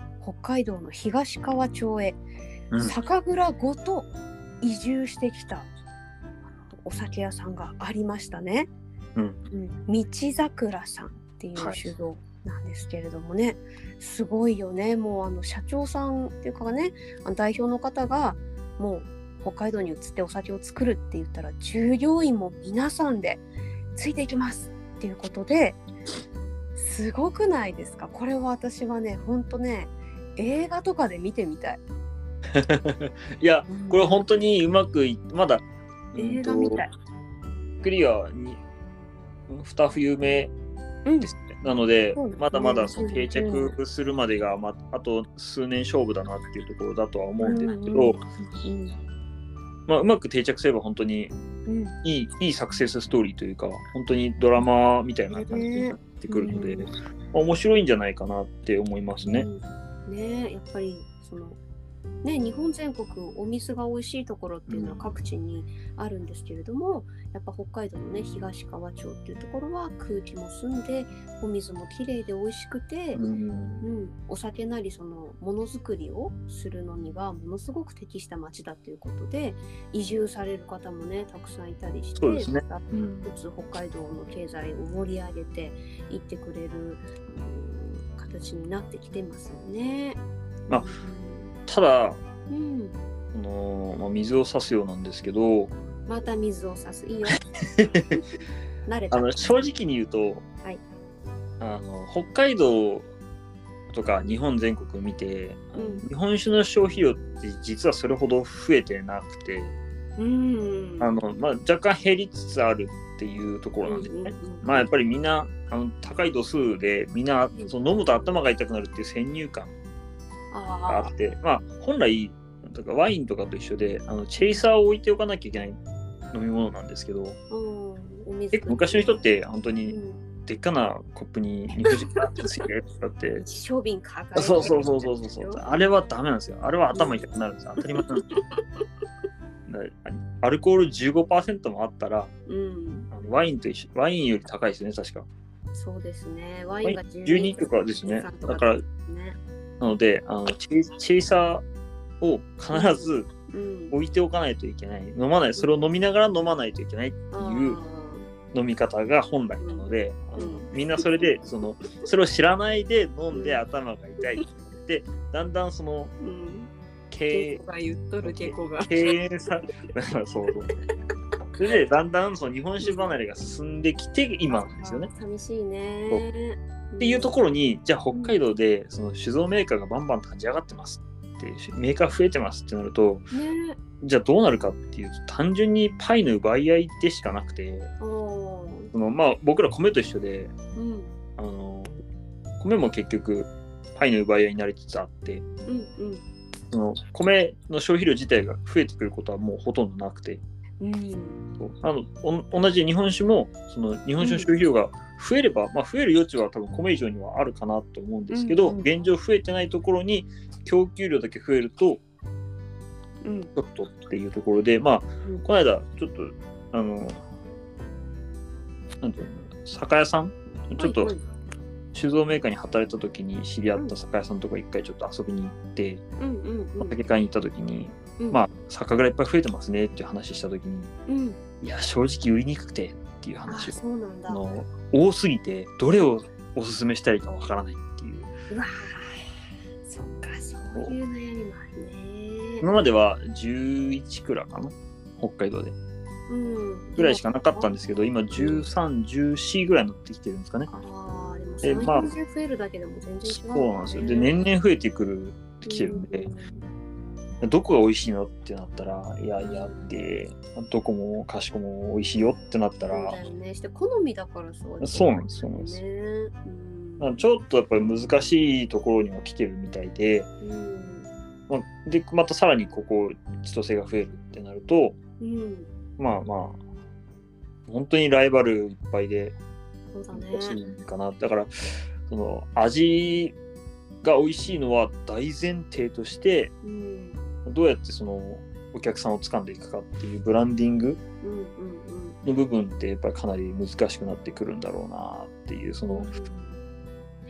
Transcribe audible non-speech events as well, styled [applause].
北海道の東川町へうん酒蔵ごと移住してきたお酒屋さんがありましたね。うんうん道桜さんっていう酒造なんですけれどもね、すごいよねもうあの社長さんっていうかねあの代表の方がもう北海道に移ってお酒を作るって言ったら従業員も皆さんでついていきますっていうことですごくないですかこれは私はねほんとね映画とかで見てみたい。いやこれ本当にうまくいっまだ映画みたい。クリアに2冬目うんですね。なのでそうですね、まだまだそのうん定着するまでが、まあと数年勝負だなっていうところだとは思うんですけうんうど、んうんまあ、うまく定着すれば本当にうんいいいいサクセスストーリーというか、本当にドラマみたいな感じになってくるので、ねまあ面白いんじゃないかなって思いますね。うんねえやっぱりそのね、日本全国お水が美味しいところっていうのはうん各地にあるんですけれども、やっぱ北海道のね東川町っていうところは空気も澄んでお水もきれいで美味しくて、うんうん、お酒なりそのものづくりをするのにはものすごく適した町だっていうことで移住される方もねたくさんいたりしてそうですねまたうん一つ北海道の経済を盛り上げていってくれる、うん形になってきてますよね。まあただうん、あのーまあ、水を差すようなんですけどまた水を差すいいよ慣れたあの正直に言うと、はいあの北海道とか日本全国見て、あのうん日本酒の消費量って実はそれほど増えてなくてうんあの、まあ、若干減りつつあるっていうところなんですね。うんうんまあ、やっぱりみんなあの高い度数でみんなその飲むと頭が痛くなるっていう先入観がああってまあ、本来だからワインとかと一緒であのチェイサーを置いておかなきゃいけない飲み物なんですけどー、うん、お水結構昔の人って本当うにんでっかなコップに肉汁がついてるとかって [laughs] 一升瓶抱えてそうそうそうそうそうそううあれはダメなんですよあれは頭痛くなるんですよ当たり前なんですよだアルコール15%もあったらうんあのワインと一緒ワインより高いですよね確かそうですねワイワンインが12とかですね13とだからねなのであのチェイチェイサーを必ずうん置いておかないといけない飲まないそれを飲みながら飲まないといけないっていう飲み方が本来なので、あのうんみんなそれでそのそれを知らないで飲んうでん頭が痛いって言ってだんだんそのあーうん経営が言っと経営さ [laughs] そうそうそれでだんだんその日本酒離れが進んできて今なんですよね。あー寂しいねっていうとこころにじゃあ北海道でその酒造メーカーがバンバン立ち上がってますってメーカー増えてますってなるとねじゃあどうなるかっていうと単純にパイの奪い合いでしかなくておーその、まあ、僕ら米と一緒でうんあの米も結局パイの奪い合いになりつつあってうんうんその米の消費量自体が増えてくることはもうほとんどなくてうんそうあのお同じ日本酒もその日本酒の消費量が増えれば、まあ、増える余地は多分米以上にはあるかなと思うんですけど、うんうん現状増えてないところに供給量だけ増えるとうんちょっとっていうところでまあうんこの間ちょっとあのなんていうの酒屋さんちょっとはいはい酒造メーカーに働いた時に知り合った酒屋さんとか一回ちょっと遊びに行って、うんうんお酒買いに行った時に、うんまあ酒蔵いっぱい増えてますねっていう話した時にうんいや正直売りにくくてっていうあ話をそうなんだあうわの多すぎてどれをおすすめしたらいいかわからないっていうーそっかそういう悩みもあるね今までは11くらいかな北海道でうんぐらいしかなかったんですけど今1314ぐらいになってきてるんですかねああでもえ3まあま増えるだけでも全然違うそもね、うなんですよで年々増えてくるってきてるんで、どこが美味しいのってなったら、いやいやって、どこもかしこも美味しいよってなったうんらそう、だよねして好みだからそうそうなんです、そうなんです。ねうんまあちょっとやっぱり難しいところには来てるみたいで、うんまあ、で、またさらにここ、千歳が増えるってなると、うんまあまあ、本当にライバルいっぱいでそうだね難しいかな。だから、その味が美味しいのは大前提として、うんどうやってそのお客さんを掴んでいくかっていうブランディングうんうんうんの部分ってやっぱりかなり難しくなってくるんだろうなっていうその